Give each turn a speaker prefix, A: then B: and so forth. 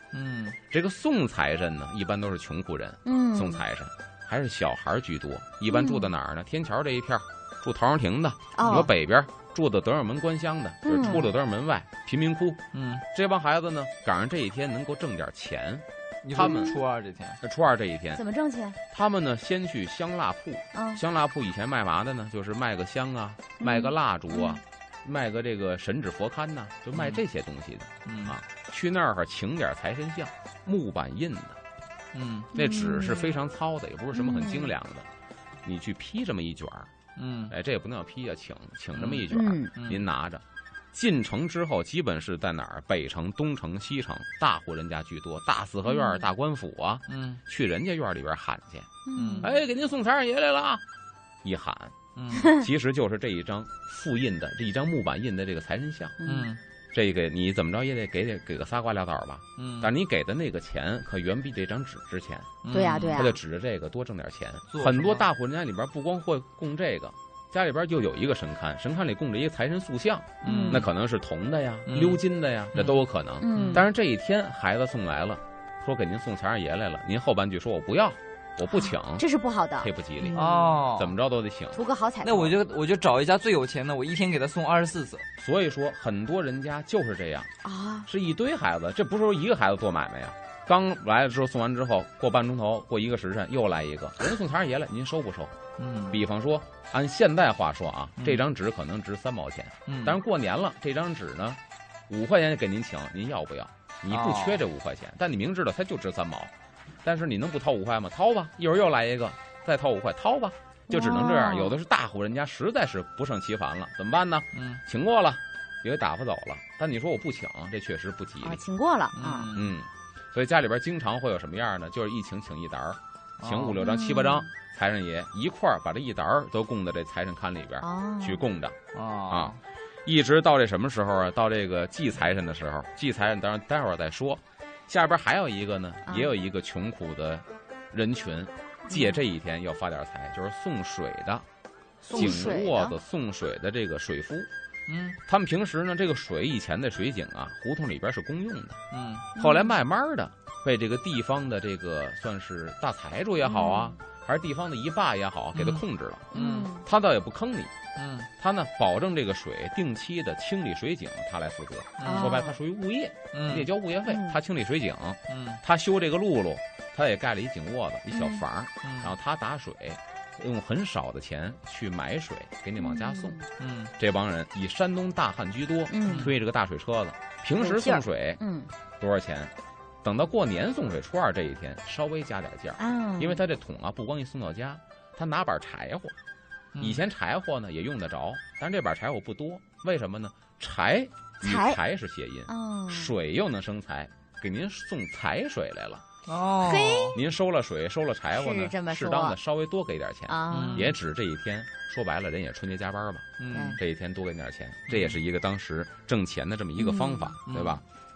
A: 嗯
B: 这个送财神呢，一般都是穷苦人
C: 嗯，
B: 送财神，还是小孩居多。一般住在哪儿呢？天桥这一片儿，住陶然亭的；你说
C: 哦，
B: 北边儿住的德胜门关乡的，就是出了德胜门外贫民窟。
A: 嗯，
B: 这帮孩子呢，赶上这一天能够挣点钱。
A: 你
B: 他
A: 说
B: 们
A: 初二这天，
B: 这初二这一天，
C: 怎么挣钱？
B: 他们呢先去香蜡铺，
C: 啊，
B: 香蜡铺以前卖嘛的呢？就是卖个香啊，
C: 嗯
B: 卖个蜡烛啊，卖个这个神纸佛龛呐、就卖这些东西的。
A: 嗯
B: 啊去那儿请点财神像，木板印的，
A: 嗯
B: 那纸是非常糙的，也不是什么很
C: 嗯
B: 精良的。你去批这么一卷儿，
A: 嗯
B: 哎，这也不能叫批啊，请请这么一卷儿，
C: 嗯，
A: 嗯，
B: 您拿着。进城之后，基本是在哪儿？北城、东城、西城，大户人家居多，大四合院儿、
C: 嗯
B: 大官府啊，
A: 嗯
B: 去人家院儿里边喊去，
A: 嗯
B: 哎，给您送财神爷来了啊！一喊，
A: 嗯
B: 其实就是这一张复印的这一张木板印的这个财神像，
A: 嗯
B: 这个你怎么着也得给点给个仨瓜俩枣吧。
A: 嗯，
B: 但你给的那个钱可远比这张纸值钱，
C: 对呀对呀
B: 他就指着这个多挣点钱
A: 啊做。
B: 很
A: 什
B: 多
A: 么
B: 大户人家里边不光会供这个，家里边就有一个神龛，神龛里供着一个财神塑像，
A: 嗯
B: 那可能是铜的呀、
A: 嗯
B: 鎏金的呀，这都有可能。
C: 嗯，
B: 但是这一天孩子送来了，说给您送财神爷来了，您后半句说我不要，我不请，
A: 啊
C: 这是不好的
B: 这，不吉利，
A: 哦，
B: 怎么着都得请。
C: 图个好彩头。
A: 那我就我就找一家最有钱的，我一天给他送二十四次。
B: 所以说，很多人家就是这样，
C: 啊，
B: 是一堆孩子，这不是说一个孩子做买卖呀。刚来了之后送完之后，过半钟头，过一个时辰又来一个，人家送财神爷来，您收不收？
A: 嗯
B: 比方说，按现在话说啊，
A: 嗯
B: 这张纸可能值三毛钱，
A: 嗯，
B: 但是过年了，这张纸呢，五块钱给您请，您要不要？你不
A: 哦
B: 缺这五块钱，但你明知道它就值三毛，但是你能不掏五块吗？掏吧，一会儿又来一个，再掏五块，掏吧，就只能这样。
C: 哇
B: 有的是大户人家实在是不胜其烦了，怎么办呢？
A: 嗯
B: 请过了，也给打发走了。但你说我不请，这确实不吉
C: 啊
B: 利，。
C: 请过了啊，
A: 嗯，
B: 嗯，所以家里边经常会有什么样呢？就是一请请一沓儿，请
A: 哦
B: 五六张、
C: 嗯
B: 七八张，财神爷一块儿把这一沓儿都供到这财神龛里边儿
C: 哦，
B: 去供着，
A: 啊
B: 一直到这什么时候啊？到这个祭财神的时候，祭财神当然待会儿再说。下边还有一个呢，
C: 啊
B: 也有一个穷苦的人群，借这一天要发点财，就是送水的。
C: 送
B: 井
C: 水
B: 窝
C: 的
B: 子送水的这个水夫，
A: 嗯
B: 他们平时呢，这个水以前的水井啊，胡同里边是公用的，
A: 嗯
B: 后来慢慢的被这个地方的这个算是大财主也好啊，还是地方的一霸也好，给他
A: 嗯
B: 控制了。
A: 嗯
C: 嗯
B: 他倒也不坑你，
A: 嗯，
B: 他呢保证这个水定期的清理水井，他来负责。
C: 哦
B: 说白了，他属于物业，
A: 嗯
B: 你得交物业费
C: 嗯。
B: 他清理水井，
A: 嗯
B: 他修这个路路，他也盖了一井窝子，一小房儿，
A: 嗯，
B: 然后他打水。用很少的钱去买水，给你往家送。
A: 嗯
B: 这帮人以山东大汉居多，
C: 嗯
B: 推着个大水车子。平时
C: 有劲儿
B: 送水
C: 嗯
B: 多少钱？等到过年送水初二这一天，稍微加点价儿，
C: 啊，
B: 因为他这桶啊，不光一送到家，他拿板柴火，
C: 嗯
A: 嗯
B: 以前柴火呢也用得着，但是这板柴火不多，为什么呢？柴与
C: 财
B: 财是谐音，
C: 啊，
B: 水又能生财，给您送财水来了。
A: 哦
B: 您收了水，收了柴火呢
C: 是这么，
B: 适
C: 说
B: 当的稍微多给点钱，
C: 啊，
B: 嗯也指这一天。说白了，人也春节加班嘛，
A: 嗯
B: 这一天多给点钱，这也是一个当时挣钱的这么一个方法，
A: 嗯
B: 对吧？